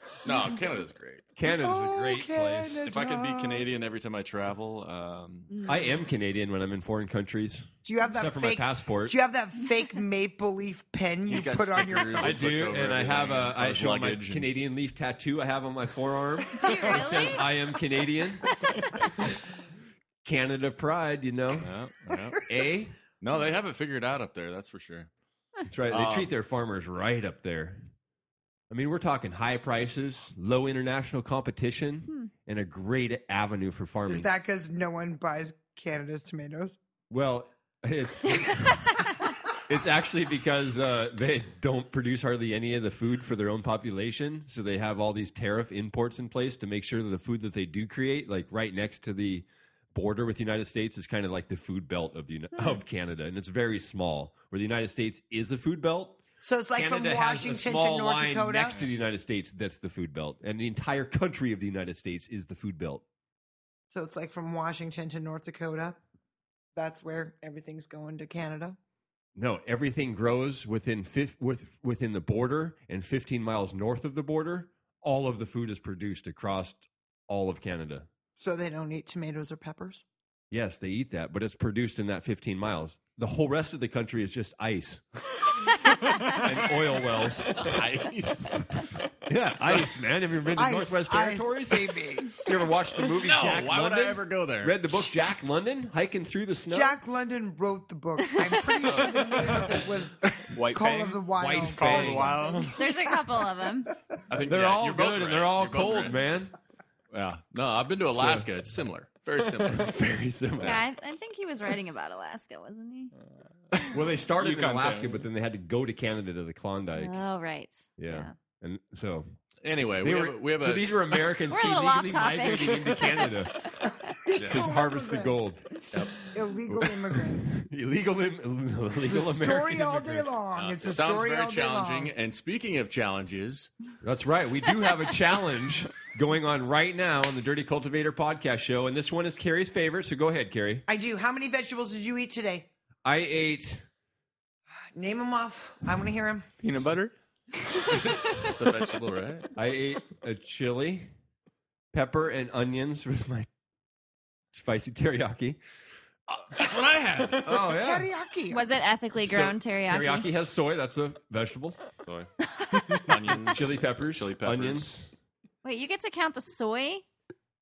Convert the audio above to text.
No, Canada's great. Canada's a great place. If I could be Canadian every time I travel, um, I am Canadian when I'm in foreign countries. Do you have that Except for my fake passport. Do you have that fake maple leaf pen you he's got put on your? stickers. I he puts do, over and I everything have a on I his show my luggage and- Canadian leaf tattoo I have on my forearm. Do you It says really? I am Canadian. Canada pride, you know. Yeah, yeah. Eh? No, they have it figured out up there. That's for sure. That's right. They Um, treat their farmers right up there. I mean, we're talking high prices, low international competition, and a great avenue for farming. Is that because no one buys Canada's tomatoes? well, it's it's actually because uh, they don't produce hardly any of the food for their own population, so they have all these tariff imports in place to make sure that the food that they do create, like right next to the border with the United States, is kind of like the food belt of the Uni- Hmm. of Canada, and it's very small. Where the United States is a food belt, So it's like Canada from has Washington a small to North line Dakota. next to the United States. That's the food belt, and the entire country of the United States is the food belt. so it's like from Washington to North Dakota. That's where everything's going to Canada. No, everything grows within fif- with, within the border and 15 miles north of the border. All of the food is produced across all of Canada. So they don't eat tomatoes or peppers. Yes, they eat that, but it's produced in that 15 miles. The whole rest of the country is just ice and oil wells. Ice. Yeah, ice, man. Have you ever been to Ice, Northwest ice, Territories? baby. You ever watched the movie no, Jack why London? would I ever go there? Read the book Jack London, hiking through the snow. Jack London wrote the book. I'm pretty sure the name of it was White Call Fang? of the Wild. White or Fang. something. Wow. There's a couple of them. I think They're yeah, all you're both good right. and they're all You're both cold, right. man. Yeah. No, I've been to Alaska. It's similar. Very similar. Very similar. Yeah, I, I think he was writing about Alaska, wasn't he? Well, they started in Yukon Alaska, Canyon. but then they had to go to Canada to the Klondike. Oh, right. yeah. And so anyway, they we, were, have, a- we have so a these were Americans We're a little illegally off topic. migrating into Canada to yeah. harvest the gold. Illegal immigrants. Illegal, im- illegal It's American a story all day immigrants. long. It's Uh, it a sounds story very all day challenging. long. And speaking of challenges, That's right. We do have a challenge going on right now on the Dirty Cultivator podcast show, and this one is Carrie's favorite. So go ahead, Carrie. I do. How many vegetables did you eat today? I ate. Name them off. I want to hear them. Peanut butter? it's a vegetable, right? I ate a chili, pepper, and onions with my spicy teriyaki. That's what I had. Oh yeah. Teriyaki. Was it ethically So, grown teriyaki? Teriyaki has soy. That's a vegetable. Soy. Onions, Chili peppers. chili peppers. Onions. Wait, you get to count the soy